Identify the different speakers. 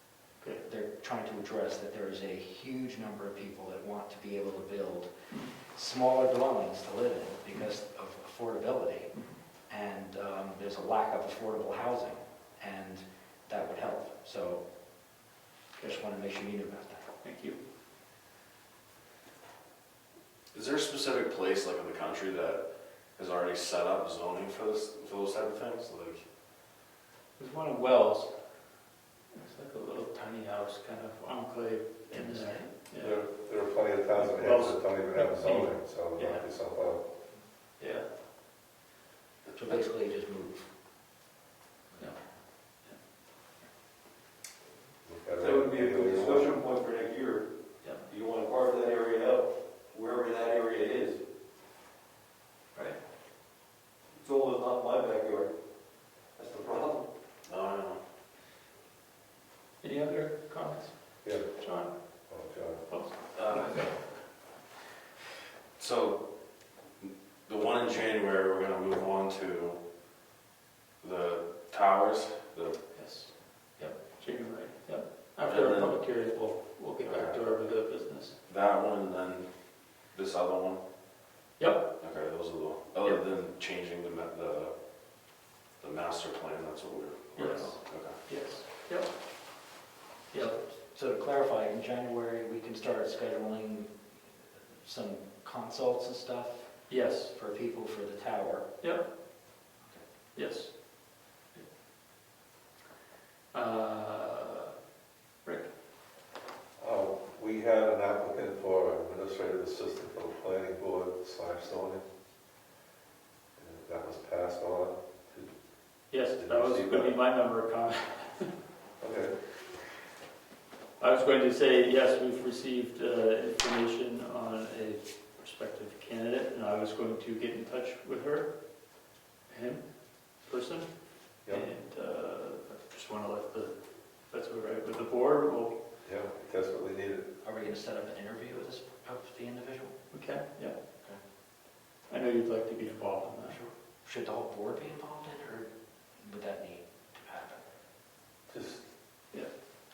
Speaker 1: Okay.
Speaker 2: they're trying to address that there is a huge number of people that want to be able to build Mm-hmm. smaller dwellings to live in because of affordability. And um, there's a lack of affordable housing, and that would help. So I just want to make sure you knew about that.
Speaker 1: Thank you.
Speaker 3: Is there a specific place like in the country that has already set up zoning for this, for those type of things? Like,
Speaker 1: There's one in Wells. It's like a little tiny house, kind of enclave in there. Yeah,
Speaker 4: There, there are plenty of towns and towns that don't even have zoning, so
Speaker 1: Yeah.
Speaker 4: knock yourself
Speaker 3: Oh,
Speaker 4: out.
Speaker 1: yeah.
Speaker 2: So basically, just move.
Speaker 4: Look at it.
Speaker 5: That would be a good discussion point for next year.
Speaker 1: Yeah.
Speaker 5: Do you want to carve that area out, wherever that area is?
Speaker 1: Right.
Speaker 5: It's always not my backyard. That's the problem.
Speaker 3: no, I don't know.
Speaker 1: Any other comments?
Speaker 4: Yeah.
Speaker 1: John?
Speaker 4: Oh, God.
Speaker 1: Wells?
Speaker 3: Uh, So, the one in January, we're gonna move on to the towers, the,
Speaker 1: Yes. Yep, January, yep. After our public hearing, we'll, we'll get back to our regular business.
Speaker 3: that one, and then this other one?
Speaker 1: Yep,
Speaker 3: Okay, those are the, other than changing the, ma- the, the master plan, that's what we're, we're on.
Speaker 1: Yes.
Speaker 3: okay.
Speaker 1: yes, yep. Yep,
Speaker 2: So to clarify, in January, we can start scheduling some consults and stuff
Speaker 1: yes,
Speaker 2: for people for the tower.
Speaker 1: yes. Uh, Rick?
Speaker 4: Oh, we had an applicant for administrative assistant for the planning board slash zoning. And That was passed on.
Speaker 1: Yes, that was gonna be my number of comments.
Speaker 4: Okay,
Speaker 1: I was going to say, yes, we've received uh, information on a prospective candidate, and I was going to get in touch with her, him, person,
Speaker 4: yeah,
Speaker 1: and uh, I just want to let the, if that's all right with the board, well,
Speaker 4: yeah, desperately needed.
Speaker 2: Are we going to set up an interview with this, of the individual?
Speaker 1: we can, yeah. I know you'd like to be involved in that.
Speaker 2: Should the whole board be involved in it, or would that need